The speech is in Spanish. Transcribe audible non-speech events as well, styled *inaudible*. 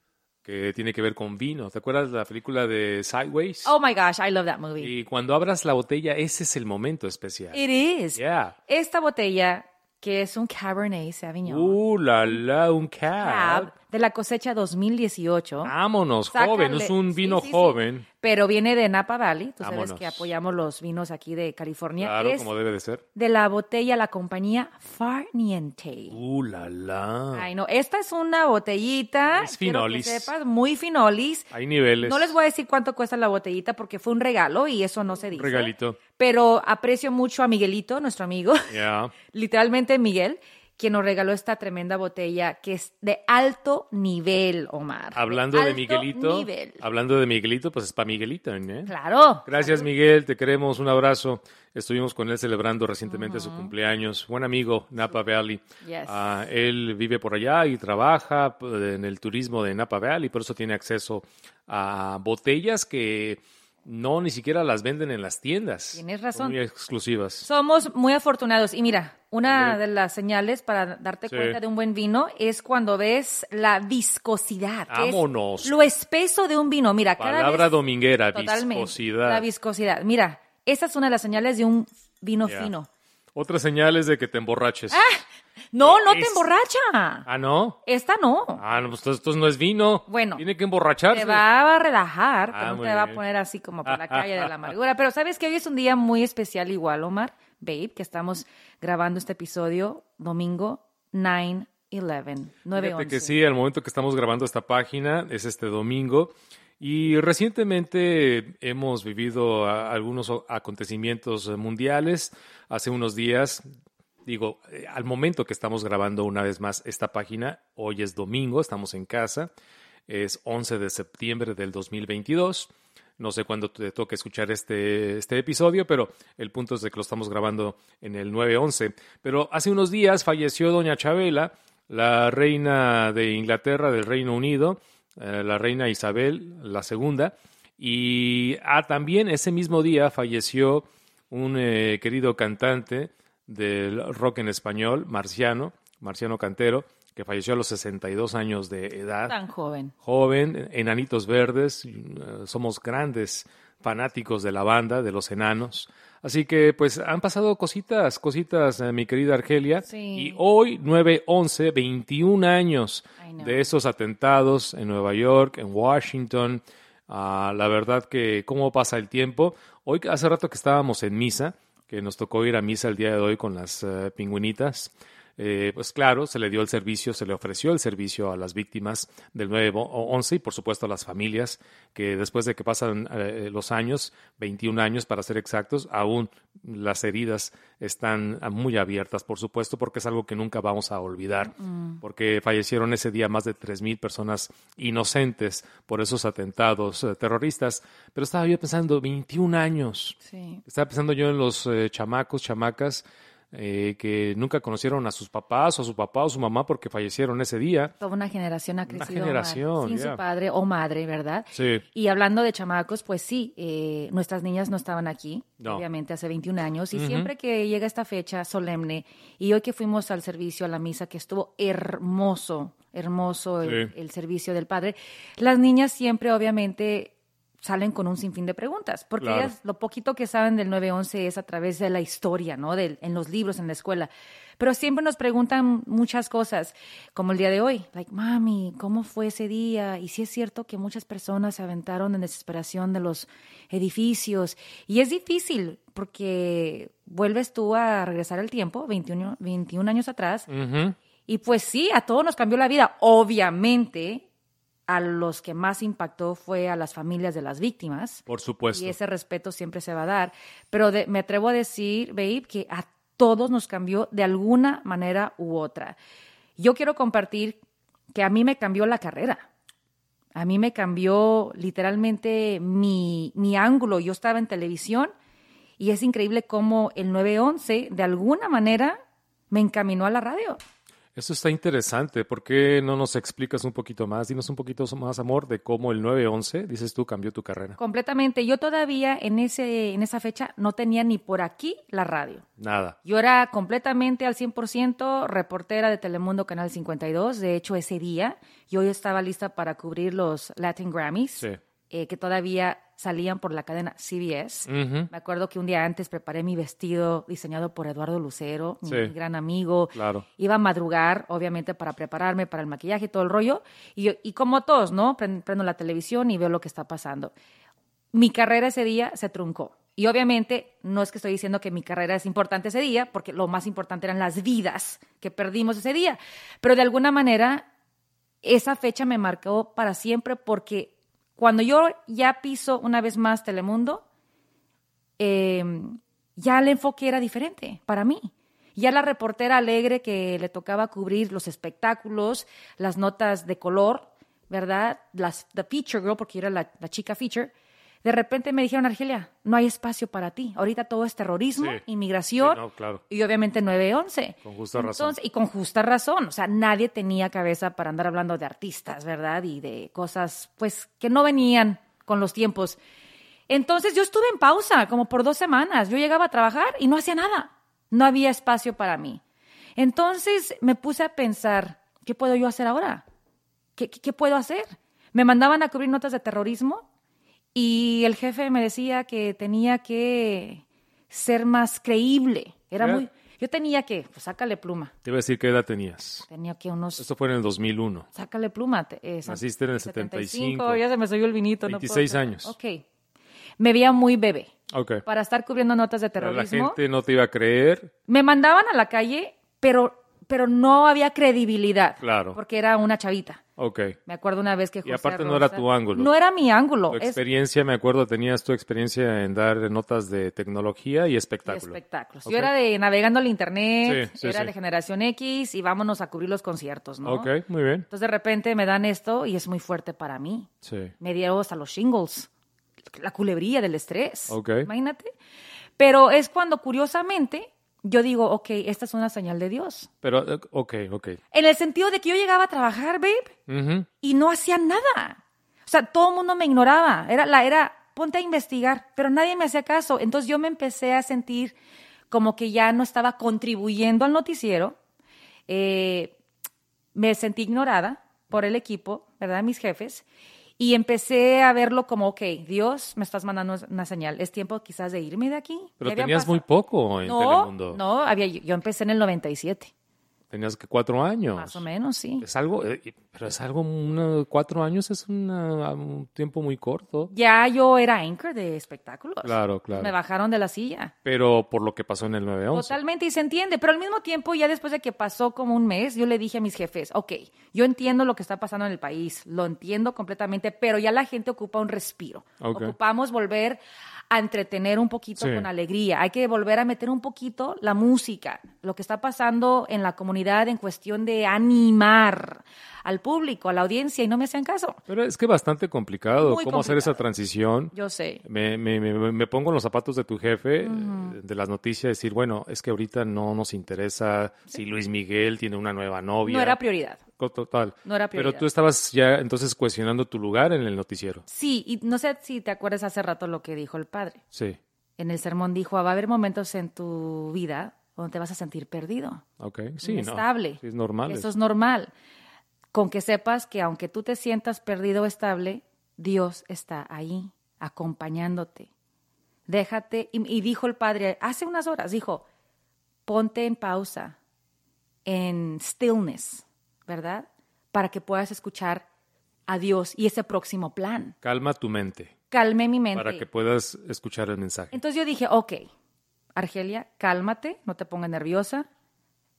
que tiene que ver con vino. ¿Te acuerdas de la película de Sideways? Oh my gosh, I love that movie. Y cuando abras la botella, ese es el momento especial. It is. Yeah. Esta botella, que es un Cabernet Sauvignon Uh, la, la, un cab. Cab de la cosecha 2018. Ah. Vámonos, Sácale. joven. Es un Sí, vino sí, sí. joven. Pero viene de Napa Valley. Tú sabes Vámonos. que apoyamos los vinos aquí de California. Claro, Es como debe de ser. de la botella la compañía Farniente. Uh, la, la. Ay, no, esta es una botellita. Es quiero finolis. Que sepas, muy finolis. Hay niveles. No les voy a decir cuánto cuesta la botellita porque fue un regalo y eso no se dice. Regalito. Pero aprecio mucho a Miguelito, nuestro amigo, *laughs* Yeah. literalmente Miguel, quien nos regaló esta tremenda botella que es de alto nivel, Omar. Hablando de alto Miguelito. nivel. Hablando de Miguelito, pues es para Miguelito, ¿eh? Claro. Gracias, Miguel. Te queremos. Un abrazo. Estuvimos con él celebrando recientemente su cumpleaños. Buen amigo, Napa Valley. Yes. Ah, él vive por allá y trabaja p- en el turismo de Napa Valley, por eso tiene acceso a botellas que no ni siquiera las venden en las tiendas. Tienes Son razón. Muy exclusivas. Somos muy afortunados. Y mira, una Sí. de las señales para darte Sí. cuenta de un buen vino es cuando ves la viscosidad. que es Vámonos. lo espeso de un vino. Mira, cada Palabra vez- dominguera, Totalmente. viscosidad. La viscosidad. Mira, esa es una de las señales de un vino Yeah. fino. Otra señal es de que te emborraches. Ah. No, no te Es- emborracha. Ah, ¿no. Esta no. Ah, no, pues esto- esto no es vino. Bueno. Tiene que emborracharse. Te va a relajar, Ah, pero no muy te va a bien. poner así como *laughs* por la calle de la amargura. Pero sabes que hoy es un día muy especial igual, Omar, babe, que estamos grabando este episodio domingo 9-11, 9-11. Fíjate que sí, al momento que estamos grabando esta página, es este domingo, y recientemente hemos vivido a- algunos o- acontecimientos eh, mundiales. Hace unos días, digo, eh, al momento que estamos grabando una vez más esta página, hoy es domingo, estamos en casa, es 11 de septiembre del 2022. No sé cuándo te toque escuchar este, este episodio, pero el punto es de que lo estamos grabando en el 9-11. Pero hace unos días falleció doña Chabela, la reina de Inglaterra, del Reino Unido, eh, la reina Isabel la segunda. Y ah, también ese mismo día falleció un eh, querido cantante del rock en español, Marciano, Marciano Cantero, que falleció a los 62 años de edad Tan joven. joven, enanitos verdes, y, eh, somos grandes fanáticos de la banda, de los enanos. Así que pues han pasado cositas, cositas, eh, mi querida Argelia. Sí. Y hoy 9-11, 21 años I know. de esos atentados en Nueva York, en Washington. Ah, la verdad que cómo pasa el tiempo. Hoy hace rato que estábamos en misa, que nos tocó ir a misa el día de hoy con las eh, pingüinitas. Eh, pues claro, se le dio el servicio, se le ofreció el servicio a las víctimas del 9-11 y por supuesto a las familias que después de que pasan eh, los años, 21 años para ser exactos, aún las heridas están ah, muy abiertas, por supuesto, porque es algo que nunca vamos a olvidar, porque fallecieron ese día más de 3.000 personas inocentes por esos atentados eh, terroristas. Pero estaba yo pensando, 21 años. Sí. Estaba pensando yo en los eh, chamacos, chamacas, eh, que nunca conocieron a sus papás o a su papá o su mamá porque fallecieron ese día. Toda una generación ha crecido Omar, generación, sin ya. su padre o madre, ¿verdad? Sí. Y hablando de chamacos, pues sí, eh, nuestras niñas no estaban aquí, No. obviamente, hace 21 años. Y siempre que llega esta fecha solemne, y hoy que fuimos al servicio, a la misa, que estuvo hermoso, hermoso el, Sí. el servicio del Padre, las niñas siempre, obviamente, salen con un sinfín de preguntas, porque Claro. ellas lo poquito que saben del 911 es a través de la historia, ¿no? Del- en los libros, en la escuela. Pero siempre nos preguntan muchas cosas, como el día de hoy, like, mami, ¿cómo fue ese día? Y sí es cierto que muchas personas se aventaron en desesperación de los edificios. Y es difícil, porque vuelves tú a regresar al tiempo, 21, 21 años atrás, Ujú. y pues sí, a todos nos cambió la vida. Obviamente, a los que más impactó fue a las familias de las víctimas. Por supuesto. Y ese respeto siempre se va a dar. Pero de- me atrevo a decir, babe, que a todos nos cambió de alguna manera u otra. Yo quiero compartir que a mí me cambió la carrera. A mí me cambió literalmente mi, mi ángulo. Yo estaba en televisión y es increíble cómo el 911 de alguna manera me encaminó a la radio. Eso está interesante. ¿Por qué no nos explicas un poquito más? Dinos un poquito más, amor, de cómo el 9-11, dices tú, cambió tu carrera. Completamente. Yo todavía en, ese, en esa fecha no tenía ni por aquí la radio. Nada. Yo era completamente al 100% reportera de Telemundo Canal 52. De hecho, ese día yo ya estaba lista para cubrir los Latin Grammys, Sí. eh, que todavía salían por la cadena CBS. Ujú. Me acuerdo que un día antes preparé mi vestido diseñado por Eduardo Lucero, mi Sí. gran amigo. Claro. Iba a madrugar, obviamente, para prepararme para el maquillaje y todo el rollo. Y, yo- y como todos, ¿no? Pren- Prendo la televisión y veo lo que está pasando. Mi carrera ese día se truncó. Y obviamente no es que estoy diciendo que mi carrera es importante ese día, porque lo más importante eran las vidas que perdimos ese día. Pero de alguna manera esa fecha me marcó para siempre porque cuando yo ya piso una vez más Telemundo, eh, ya el enfoque era diferente para mí. Ya la reportera alegre que le tocaba cubrir los espectáculos, las notas de color, ¿verdad? Las the feature girl, porque yo era la, la chica feature. De repente me dijeron, Argelia, no hay espacio para ti. Ahorita todo es terrorismo, Sí. inmigración Sí, no, claro. y obviamente 911. Con justa razón. Entonces- Y con justa razón. O sea, nadie tenía cabeza para andar hablando de artistas, ¿verdad? Y de cosas, pues, que no venían con los tiempos. Entonces yo estuve en pausa como por dos semanas. Yo llegaba a trabajar y no hacía nada. No había espacio para mí. Entonces me puse a pensar, ¿qué puedo yo hacer ahora? ¿Qué, qué- qué puedo hacer? Me mandaban a cubrir notas de terrorismo y el jefe me decía que tenía que ser más creíble. Era Fíjate- muy... Yo tenía que, pues sácale pluma. Te iba a decir qué edad tenías. Tenía que unos. Esto fue en el 2001. Sácale pluma. te- eh, son- Naciste en el 75. Ya se me subió el vinito. no puedo 26 creer. años. Ok. Me veía muy bebé. Ok. Para estar cubriendo notas de Pero la terrorismo. gente no te iba a creer. Me mandaban a la calle, pero, pero no había credibilidad. Claro. Porque era una chavita. Ok. Me acuerdo una vez que José aparte no era Rosa- tu ángulo. No era mi ángulo. Tu Es experiencia, me acuerdo, tenías tu experiencia en dar notas de tecnología y de espectáculo. espectáculos. Ok. Yo era de navegando al internet, Sí, sí, era sí. de generación X y vámonos a cubrir los conciertos, ¿no? Ok, muy bien. Entonces de repente me dan esto y es muy fuerte para mí. Sí. Me dieron hasta los shingles, la culebría del estrés. Ok. Imagínate. Pero es cuando curiosamente yo digo, ok, esta es una señal de Dios. Pero, eh, ok, ok. En el sentido de que yo llegaba a trabajar, babe, Ujú. y no hacía nada. O sea, todo el mundo me ignoraba. Era la era ponte a investigar, pero nadie me hacía caso. Entonces yo me empecé a sentir como que ya no estaba contribuyendo al noticiero. Eh, me sentí ignorada por el equipo, ¿verdad? Mis jefes. Y empecé a verlo como, ok, Dios, me estás mandando una señal. Es tiempo quizás de irme de aquí. Pero Ya habían tenías pasado- muy poco en No, Telemundo. no, había, yo empecé en el 97, Tenías que cuatro años. más o menos, sí. Es algo, eh, y- pero es algo, una- cuatro años es una- un tiempo muy corto. Ya yo era anchor de espectáculos. Claro, claro. Me bajaron de la silla. Pero por lo que pasó en el 9-11. Totalmente, y se entiende, pero al mismo tiempo, ya después de que pasó como un mes, yo le dije a mis jefes, ok, yo entiendo lo que está pasando en el país, lo entiendo completamente, pero ya la gente ocupa un respiro. Ok. Ocupamos volver a entretener un poquito Sí. con alegría, hay que volver a meter un poquito la música, lo que está pasando en la comunidad en cuestión de animar al público, a la audiencia, y no me hacían caso. Pero es que bastante complicado Muy cómo hacer esa complicado. transición. Yo sé. Me, me- me- me pongo en los zapatos de tu jefe, eh, de las noticias, decir, bueno, es que ahorita no nos interesa si Luis Miguel tiene una nueva novia. No era prioridad. Co- Total. No era Pero prioridad. tú estabas ya entonces cuestionando tu lugar en el noticiero. Sí, y no sé si te acuerdas hace rato lo que dijo el padre. Sí, en el sermón dijo, "Ah, va a haber momentos en tu vida donde te vas a sentir perdido, ok. Sí, no. inestable. Sí, es normal. Eso es normal. Con que sepas que aunque tú te sientas perdido o estable, Dios está ahí, acompañándote. Déjate, y, y dijo el padre hace unas horas, dijo, ponte en pausa, en stillness, ¿verdad? Para que puedas escuchar a Dios y ese próximo plan. Calma tu mente Calme mi mente. para que puedas escuchar el mensaje. Entonces yo dije, ok, Argelia, cálmate, no te pongas nerviosa,